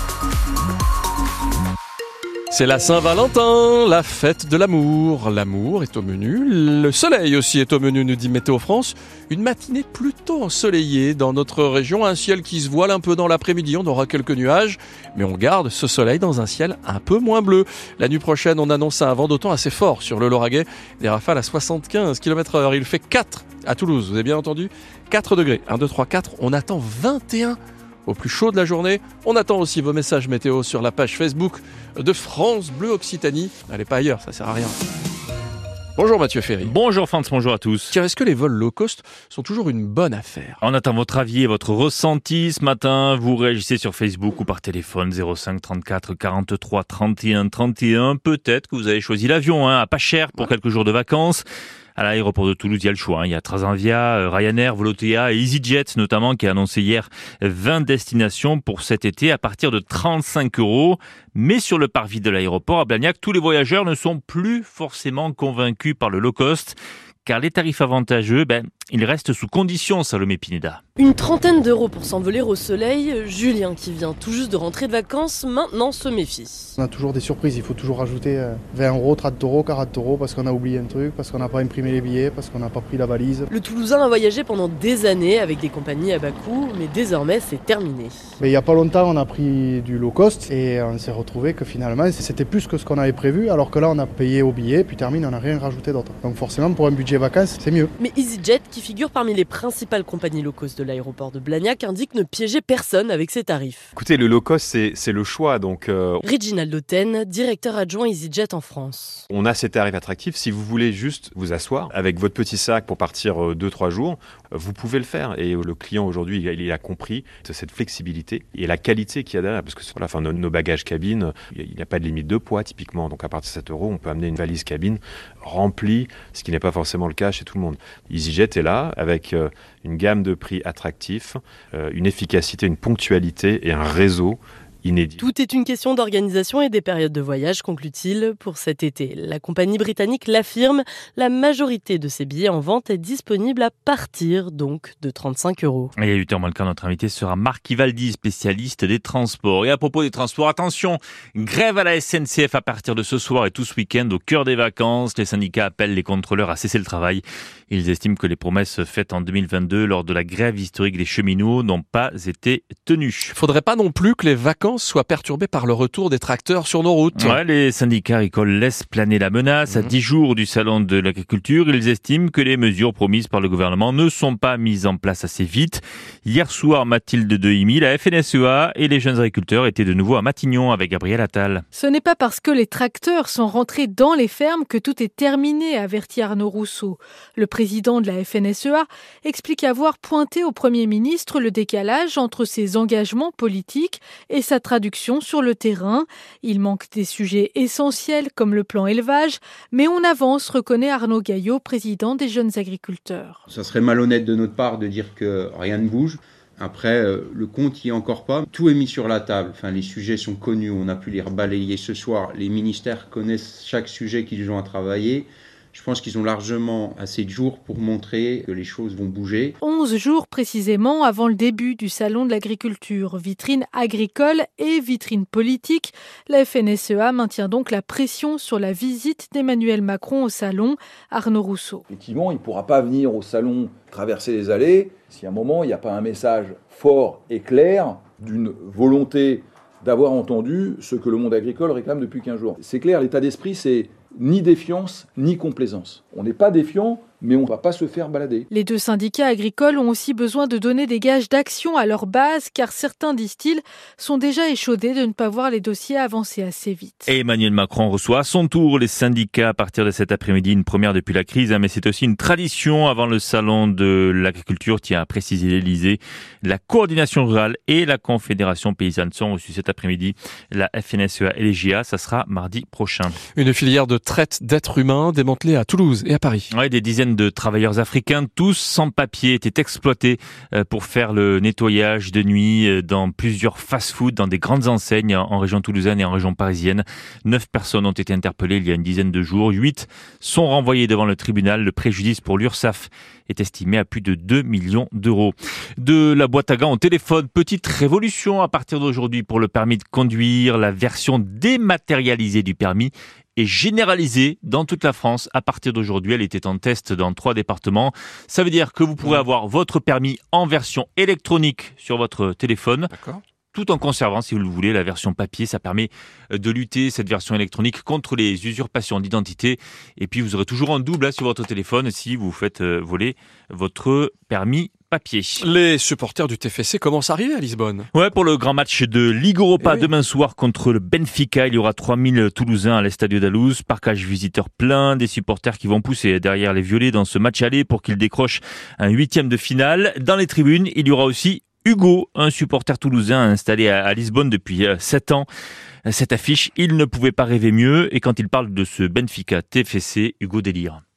C'est la Saint-Valentin, la fête de l'amour. L'amour est au menu, le soleil aussi est au menu, nous dit Météo France. Une matinée plutôt ensoleillée dans notre région, un ciel qui se voile un peu dans l'après-midi, on aura quelques nuages, mais on garde ce soleil dans un ciel un peu moins bleu. La nuit prochaine, on annonce un vent d'autant assez fort sur le Lauragais, des rafales à 75 km heure. Il fait 4 à Toulouse, vous avez bien entendu 4 degrés, 1, 2, 3, 4, on attend 21 au plus chaud de la journée. On attend aussi vos messages météo sur la page Facebook de France Bleu Occitanie. N'allez pas ailleurs, ça sert à rien. Bonjour Mathieu Ferry. Bonjour France, bonjour à tous. Tiens, est-ce que les vols low cost sont toujours une bonne affaire? On attend votre avis et votre ressenti ce matin. Vous réagissez sur Facebook ou par téléphone 05 34 43 31 31. Peut-être que vous avez choisi l'avion hein, à pas cher pour quelques jours de vacances. À l'aéroport de Toulouse, il y a le choix. Hein. Il y a Transavia, euh, Ryanair, Volotea et EasyJet notamment qui a annoncé hier 20 destinations pour cet été à partir de 35 euros. Mais sur le parvis de l'aéroport à Blagnac, tous les voyageurs ne sont plus forcément convaincus par le low cost car les tarifs avantageux, ben, ils restent sous condition, Salomé Pineda. Une trentaine d'euros pour s'envoler au soleil. Julien, qui vient tout juste de rentrer de vacances, maintenant se méfie. On a toujours des surprises, il faut toujours rajouter 20 euh, euros, 30 euros, 40 euros parce qu'on a oublié un truc, parce qu'on n'a pas imprimé les billets, parce qu'on n'a pas pris la valise. Le Toulousain a voyagé pendant des années avec des compagnies à bas coût, mais désormais c'est terminé. Mais il n'y a pas longtemps, on a pris du low cost et on s'est retrouvé que finalement c'était plus que ce qu'on avait prévu, alors que là on a payé au billet, puis termine, on n'a rien rajouté d'autre. Donc forcément pour un budget vacances, c'est mieux. Mais EasyJet, qui figure parmi les principales compagnies low cost de l'aéroport de Blagnac, indique ne piéger personne avec ses tarifs. Écoutez, le low cost, c'est le choix. Donc, euh... Reginald directeur adjoint EasyJet en France. On a ces tarifs attractifs. Si vous voulez juste vous asseoir avec votre petit sac pour partir 2-3 euh, jours, vous pouvez le faire. Et le client aujourd'hui, il a compris cette flexibilité et la qualité qu'il y a derrière. Parce que sur la fin, nos, nos bagages cabine, il n'y a pas de limite de poids typiquement. Donc à partir de 7 euros, on peut amener une valise cabine remplie, ce qui n'est pas forcément le cas chez tout le monde. EasyJet est là avec euh, une gamme de prix attractifs, euh, une efficacité, une ponctualité et un réseau Inédit. Tout est une question d'organisation et des périodes de voyage, conclut-il, pour cet été. La compagnie britannique l'affirme, la majorité de ses billets en vente est disponible à partir donc de 35 euros. Et à 8h moins le quart, notre invité sera Marc Ivaldi, spécialiste des transports. Et à propos des transports, attention, grève à la SNCF à partir de ce soir et tout ce week-end au cœur des vacances. Les syndicats appellent les contrôleurs à cesser le travail. Ils estiment que les promesses faites en 2022 lors de la grève historique des cheminots n'ont pas été tenues. Faudrait pas non plus que les vacances soient perturbées par le retour des tracteurs sur nos routes. Ouais, les syndicats agricoles laissent planer la menace. À 10 mhm. jours du salon de l'agriculture, ils estiment que les mesures promises par le gouvernement ne sont pas mises en place assez vite. Hier soir, Mathilde Dehimi, la FNSEA et les jeunes agriculteurs étaient de nouveau à Matignon avec Gabriel Attal. Ce n'est pas parce que les tracteurs sont rentrés dans les fermes que tout est terminé, avertit Arnaud Rousseau. Le président de la FNSEA, explique avoir pointé au Premier ministre le décalage entre ses engagements politiques et sa traduction sur le terrain. Il manque des sujets essentiels comme le plan élevage, mais on avance, reconnaît Arnaud Gaillot, président des jeunes agriculteurs. Ça serait malhonnête de notre part de dire que rien ne bouge. Après, euh, le compte y est encore pas. Tout est mis sur la table. Enfin, les sujets sont connus. On a pu les rebalayer ce soir. Les ministères connaissent chaque sujet qu'ils ont à travailler. Je pense qu'ils ont largement assez de jours pour montrer que les choses vont bouger. 11 jours précisément avant le début du Salon de l'agriculture. Vitrine agricole et vitrine politique. La FNSEA maintient donc la pression sur la visite d'Emmanuel Macron au Salon. Arnaud Rousseau. Effectivement, il ne pourra pas venir au Salon traverser les allées si à un moment il n'y a pas un message fort et clair d'une volonté d'avoir entendu ce que le monde agricole réclame depuis 15 jours. C'est clair, l'état d'esprit, c'est ni défiance, ni complaisance. On n'est pas défiant, mais on ne va pas se faire balader. Les deux syndicats agricoles ont aussi besoin de donner des gages d'action à leur base, car certains, disent-ils, sont déjà échaudés de ne pas voir les dossiers avancer assez vite. Et Emmanuel Macron reçoit à son tour les syndicats à partir de cet après-midi, une première depuis la crise, hein, mais c'est aussi une tradition avant le salon de l'agriculture, tient à préciser l'Elysée. La coordination rurale et la Confédération paysanne sont reçus cet après-midi. La FNSEA et les GIA, ça sera mardi prochain. Une filière de traite d'êtres humains démantelée à Toulouse et à Paris. Ouais, des dizaines de travailleurs africains, tous sans papier, étaient exploités euh, pour faire le nettoyage de nuit euh, dans plusieurs fast-foods, dans des grandes enseignes en région toulousaine et en région parisienne. Neuf personnes ont été interpellées il y a une dizaine de jours. Huit sont renvoyées devant le tribunal. Le préjudice pour l'URSSAF est estimé à plus de 2 millions d'euros. De la boîte à gants au téléphone, petite révolution à partir d'aujourd'hui pour le permis de conduire. La version dématérialisée du permis est généralisée dans toute la France à partir d'aujourd'hui. Elle était en test dans trois départements. Ça veut dire que vous pourrez avoir votre permis en version électronique sur votre téléphone. Tout en conservant, si vous le voulez, la version papier. Ça permet de lutter, cette version électronique, contre les usurpations d'identité. Et puis, vous aurez toujours un double hein, sur votre téléphone si vous faites euh, voler votre permis papier. Les supporters du TFC commencent à arriver à Lisbonne. Ouais, pour le grand match de Ligue Europa Eh oui. demain soir contre le Benfica, il y aura 3000 Toulousains à l'Estadio d'Alouse, parcage visiteur plein, des supporters qui vont pousser derrière les violets dans ce match aller pour qu'ils décrochent un huitième de finale. Dans les tribunes, il y aura aussi Hugo, un supporter toulousain installé à Lisbonne depuis 7 ans. Cette affiche, il ne pouvait pas rêver mieux et quand il parle de ce Benfica TFC, Hugo délire.